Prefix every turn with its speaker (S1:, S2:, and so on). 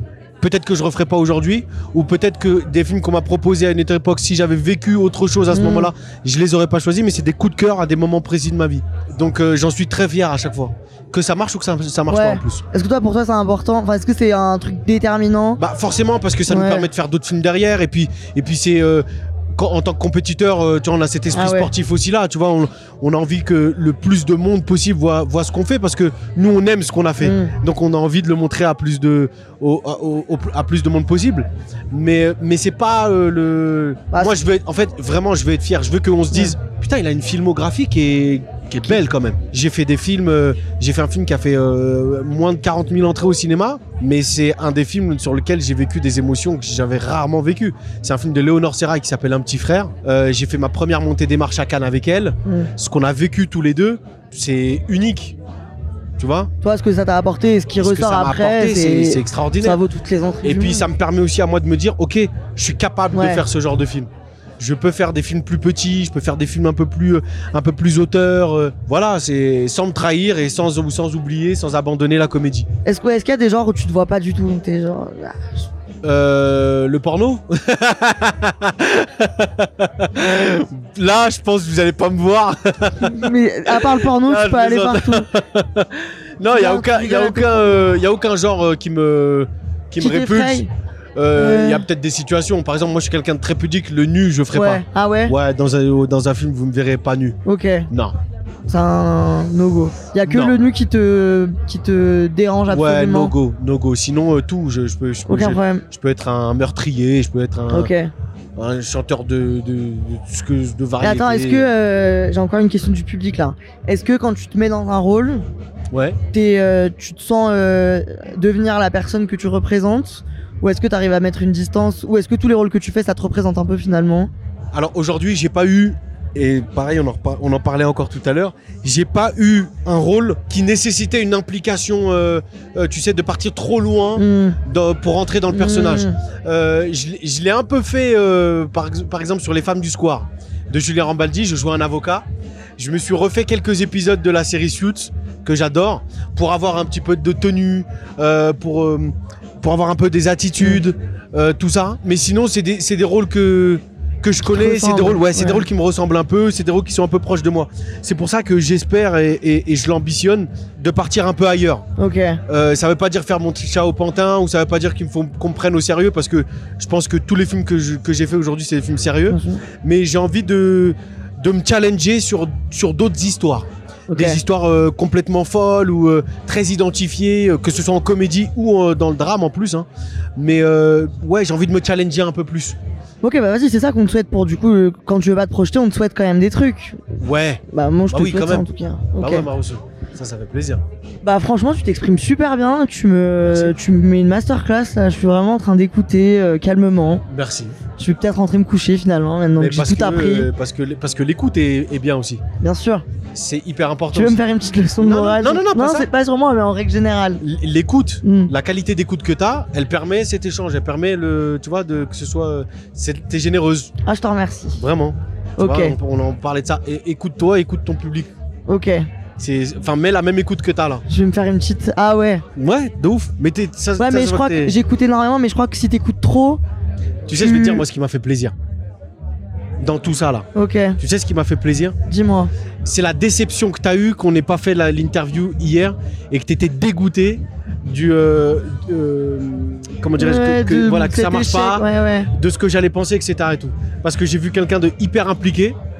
S1: Peut-être que je referai pas aujourd'hui, ou peut-être que des films qu'on m'a proposés à une autre époque, si j'avais vécu autre chose à ce
S2: Mm.
S1: moment-là, je les aurais pas choisis. Mais c'est des coups de cœur à des moments précis de ma vie. Donc euh, j'en suis très fier à chaque fois. Que ça marche ou que ça, ça marche
S2: Ouais.
S1: pas en plus.
S2: Est-ce que toi pour toi c'est important Enfin, est-ce que c'est un truc déterminant
S1: Bah forcément parce que ça
S2: Ouais.
S1: nous permet de faire d'autres films derrière et puis et puis c'est euh, quand- en tant que compétiteur, euh, tu vois, on a cet esprit
S2: Ah ouais.
S1: sportif aussi là, tu vois, on, on a envie que le plus de monde possible voit, voit ce qu'on fait parce que nous on aime ce qu'on a fait,
S2: Mm.
S1: donc on a envie de le montrer à plus de au- à- au- au- à plus de monde possible. Mais mais c'est pas euh, le,
S2: Bah,
S1: moi je veux être- en fait vraiment je veux être fier, je veux qu'on se dise putain il a une filmographie qui est qui est belle quand même. J'ai fait des films, euh, j'ai fait un film qui a fait euh, moins de 40 000 entrées au cinéma, mais c'est un des films sur lequel j'ai vécu des émotions que j'avais rarement vécues. C'est un film de Léonore Serra qui s'appelle Un petit frère. Euh, j'ai fait ma première montée des marches à Cannes avec elle.
S2: Mm.
S1: Ce qu'on a vécu tous les deux, c'est unique. Tu vois
S2: Toi, ce que ça t'a apporté, et ce qui
S1: Ce que
S2: ressort
S1: ça m'a
S2: après,
S1: apporté, c'est c'est
S2: c'est ça
S1: extraordinaire.
S2: vaut toutes les entrées.
S1: Et
S2: du
S1: puis
S2: monde.
S1: ça me permet aussi à moi de me dire, ok, je suis capable
S2: Ouais.
S1: de faire ce genre de film. Je peux faire des films plus petits, je peux faire des films un peu plus, euh, un peu plus auteurs. euh, voilà, c'est sans me trahir et sans, ou sans oublier, sans abandonner la comédie.
S2: Est-ce que- est-ce qu'il y a des genres où tu te vois pas du tout T'es genre, ah,
S1: Euh, le porno Là, je pense que vous allez pas me voir.
S2: Mais à part le porno,
S1: Ah,
S2: tu peux
S1: je
S2: aller
S1: plaisante.
S2: partout.
S1: Non, il y a
S2: Non,
S1: aucun,
S2: tu
S1: il y a
S2: rigoles,
S1: aucun, euh, y a aucun genre euh, qui me, qui me répulse. Euh,
S2: t'effraie.
S1: Il y a
S2: Ouais.
S1: peut-être des situations. Par exemple, moi, je suis quelqu'un de très pudique. Le nu, je ferai
S2: Ouais. Ah ouais,
S1: pas. Ouais, dans un, dans un film, vous me verrez pas nu.
S2: Ok.
S1: Non.
S2: C'est un no-go. Il y a que
S1: Non.
S2: le nu qui te, qui te dérange
S1: Ouais,
S2: absolument.
S1: no go, no go. Sinon, euh, tout. Je, je peux, je, peux-
S2: Aucun
S1: je-
S2: problème.
S1: je peux être un meurtrier, je peux être un,
S2: Ok. Et
S1: un chanteur de, de, de, ce que- de variété.
S2: attends, est-ce que. euh, J'ai encore une question du public là. Est-ce que quand tu te mets dans un rôle,
S1: Ouais.
S2: t'es, euh, tu te sens euh, devenir la personne que tu représentes Ou est-ce que t'arrives à mettre une distance Ou est-ce que tous les rôles que tu fais, ça te représente un peu finalement
S1: Alors aujourd'hui, j'ai pas eu, et pareil, on en, repar- on en parlait encore tout à l'heure, j'ai pas eu un rôle qui nécessitait une implication, euh, euh, tu sais, de partir trop loin
S2: Mmh.
S1: dans- pour entrer dans le personnage.
S2: Mmh.
S1: Euh, je l'ai- je l'ai un peu fait, euh, par, ex- par exemple, sur Les Femmes du Square de Julien Rambaldi, je jouais un avocat. Je me suis refait quelques épisodes de la série Suits, que j'adore, pour avoir un petit peu de tenue, euh, pour, euh, pour avoir un peu des attitudes, euh, tout ça. Mais sinon, c'est des, c'est des rôles que, que je connais, c'est des,
S2: ressemblent,
S1: rôles, ouais, c'est
S2: ouais.
S1: des rôles qui me ressemblent un peu, c'est des rôles qui sont un peu proches de moi. C'est pour ça que j'espère et, et- et je l'ambitionne de partir un peu ailleurs.
S2: Ok.
S1: Euh, ça veut pas dire faire mon petit chat au pantin ou ça veut pas dire qu'il me faut qu'on me prenne au sérieux parce que je pense que tous les films que je- que j'ai fait aujourd'hui c'est des films
S2: Mm.
S1: sérieux mais j'ai envie de de me challenger sur sur d'autres histoires
S2: Ok.
S1: des histoires euh, complètement folles ou euh, très identifiées euh, que ce soit en comédie ou euh, dans le drame en plus hein. mais euh, ouais j'ai envie de me challenger un peu plus
S2: Ok, bah vas-y, c'est ça qu'on te souhaite pour du coup, euh, quand tu veux pas te projeter, on te souhaite quand même des trucs.
S1: ouais
S2: Bah, moi je
S1: Bah
S2: te
S1: oui,
S2: souhaite
S1: quand
S2: ça
S1: même.
S2: en tout cas. Ok.
S1: bah ouais Marousseau ça ça fait plaisir
S2: Bah franchement, tu t'exprimes super bien, tu me tu me mets une masterclass là, je suis vraiment en train d'écouter euh, calmement.
S1: merci
S2: Je vais peut-être rentrer me coucher finalement maintenant
S1: Mais
S2: que j'ai
S1: parce,
S2: tout
S1: que,
S2: appris.
S1: euh, parce que parce que l'écoute est, est bien aussi
S2: Bien sûr.
S1: c'est hyper important
S2: Tu veux me
S1: aussi.
S2: faire une petite leçon de
S1: Non, non,
S2: morale
S1: non, non, non, pas ça.
S2: c'est pas sur moi mais en règle générale.
S1: L- l'écoute
S2: Hmm.
S1: la qualité d'écoute que tu as, elle permet cet échange, elle permet le, tu vois, de, que ce soit, euh, c'est- t'es généreuse,
S2: Ah, je te remercie.
S1: vraiment. Tu
S2: Ok.
S1: vois, on, on en parlait de ça. Et- écoute-toi, écoute ton public.
S2: OK.
S1: C'est, enfin, mets la même écoute que t'as là.
S2: Je vais me faire une petite Ah ouais.
S1: Ouais, de ouf. Mais t'es, ça, ça
S2: Ouais,
S1: se
S2: mais je
S1: voit
S2: crois
S1: que
S2: que
S1: t'es-
S2: j'écoute énormément mais je crois que si t'écoutes trop,
S1: tu sais, je vais te dire
S2: tu-
S1: moi ce qui m'a fait plaisir dans tout ça là.
S2: OK,
S1: Tu sais ce qui m'a fait plaisir,
S2: dis-moi.
S1: c'est la déception que t'as eu qu'on n'ait pas fait la- l'interview hier et que t'étais dégoûté du, euh, euh, comment dirais-je, que-
S2: Ouais,
S1: que,
S2: de-
S1: voilà, que ça
S2: cet
S1: marche
S2: échec,
S1: pas.
S2: Ouais ouais.
S1: de ce que j'allais penser, etc. Et tout. Parce que j'ai vu quelqu'un de hyper impliqué,